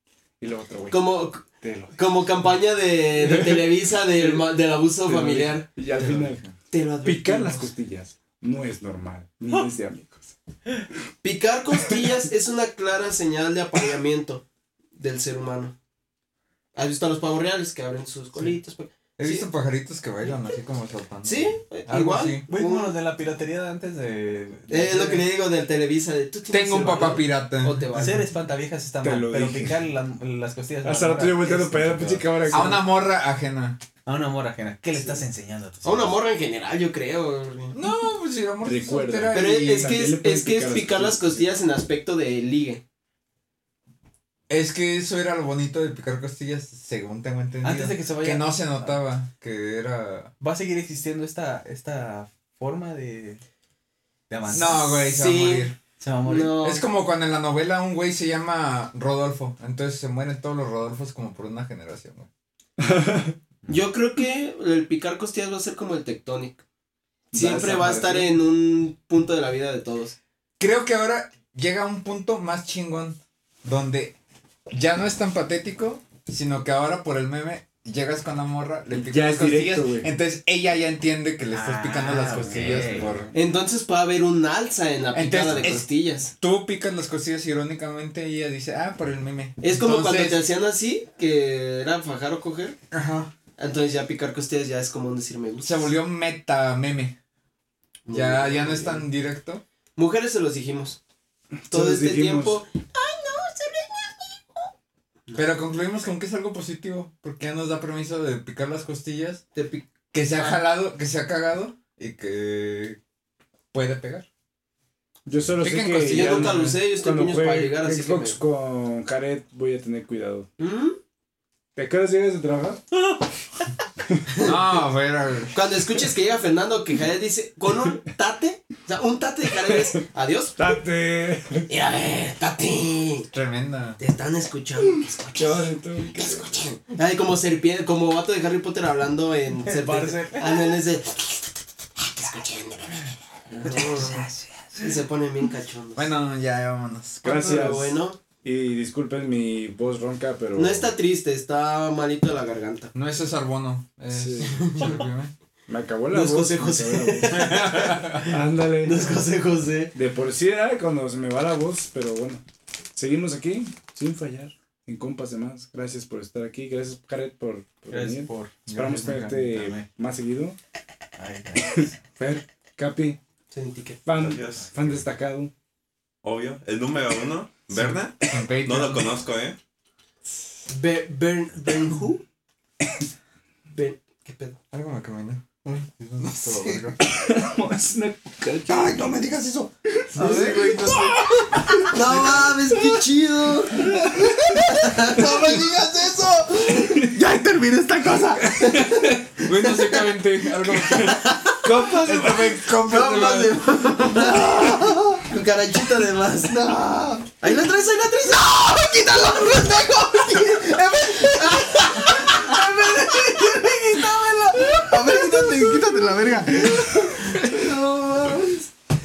Y lo otro, güey, Como, te lo dije. como campaña de, de Televisa del, ma- del abuso Te lo familiar. dije. Y al final, Te lo picar advertimos. las costillas no es normal, ni es de amigos. Picar costillas es una clara señal de apareamiento del ser humano. ¿Has visto a los pavos reales que abren sus colitas? pues? He visto pajaritos que bailan así como saltando. Sí, Algo igual. así. Güey, como los de la piratería de antes de. Es lo que le digo del Televisa. De, ¿tú tienes Tengo un el papá valor pirata. O te Hacer vale. espantaviejas está Te mal, lo pero dije. picar la- las costillas. a Hasta una rato yo morra volteando es para allá la peor. pinche cámara. A una morra ajena. A una morra ajena. ¿Qué le estás enseñando? tus A una hijos? morra en general, yo creo. No, pues si la morra está Recuerda. soltera Pero y- es que también le es, pueden es que es picar las picar las costillas en aspecto de ligue. Es que eso era lo bonito de picar costillas, según tengo entendido. Antes de que se vaya. Que no se notaba, que era... Va a seguir existiendo esta, esta forma de. de avanzar. No, güey, se va a Sí. morir. Se va a morir. No. Es como cuando en la novela un güey se llama Rodolfo, entonces se mueren todos los Rodolfos como por una generación, güey. Yo creo que el picar costillas va a ser como el tectónico. a Siempre va a estar desaparecer. en un punto de la vida de todos. Creo que ahora llega un punto más chingón, donde ya no es tan patético, sino que ahora por el meme llegas con la morra, le picas Ya las es costillas, directo, güey. entonces ella ya entiende que le estás Ah, picando las ok. costillas por... Entonces puede haber un alza en la picada Entonces, de es- costillas. Tú picas las costillas irónicamente y ella dice, ah, por el meme. Es como cuando te Entonces- hacían así, que era fajar o coger. Ajá. Entonces ya picar costillas ya es como un decir me gusta. Se volvió meta meme. Ya, ya no es tan directo. Mujeres se los dijimos. Todo los este dijimos. tiempo. Pero concluimos con que es algo positivo. Porque ya nos da permiso de picar las costillas. te pi- Que se ha Ah. jalado, que se ha cagado y que puede pegar. Yo solo sé Piquen que costillas, ya yo nunca no- lo usé, yo estoy cuando puños para juegue llegar, así que Xbox me- con Jared voy a tener cuidado. ¿Mm? ¿Te acuerdas llegas de trabajar? No, a ver, a ver. Cuando escuches que llega Fernando, que Jared dice, con un tate, o sea, un tate de Jared es, adiós. ¡Date! Mira, a ver, tate, Tremenda. te están escuchando, que escuchen, que escuchen. Ay, como serpiente, como vato de Harry Potter hablando en serpiente. Barcel. Ah, no, en ese, que escuchen. No, Y se ponen bien cachondos. Bueno, ya vámonos. Gracias. Pero bueno, Y disculpen mi voz ronca, pero. no está triste, está malito de la garganta. No es César Bono. Es Sí. Charlie, Me acabó la No es voz. José me José. acabó la voz. Ándale. No es José José. De por sí era cuando se me va la voz, pero bueno. Seguimos aquí, sin fallar, en compas de más. Gracias por estar aquí. Gracias, Jared, por, por Gracias venir. por. Esperamos Gracias, tenerte encantame. más seguido. Ay, gracias. Fer, Capi, Sentí que. fan, Gracias. fan destacado. Obvio. El número uno, Berna. güey. No lo conozco, ¿eh? Be- Bern, Bern, who? Bern, ¿qué pedo? Algo me caminó. No sé. Ay, no me digas eso. A ver, güey, no sé. No mames, qué chido. ¡No me digas eso! Ya terminé esta cosa. Güey, no sé qué aventé. Algo me Compas de pues, Compas de más. Cucarachita de más. No. Ahí la traes, ahí la traes. ¡No! ¡Quítalo, pendejo! En vez- en vez de decirme, quítamelo. A ver, quítate, quítate la verga. No mames.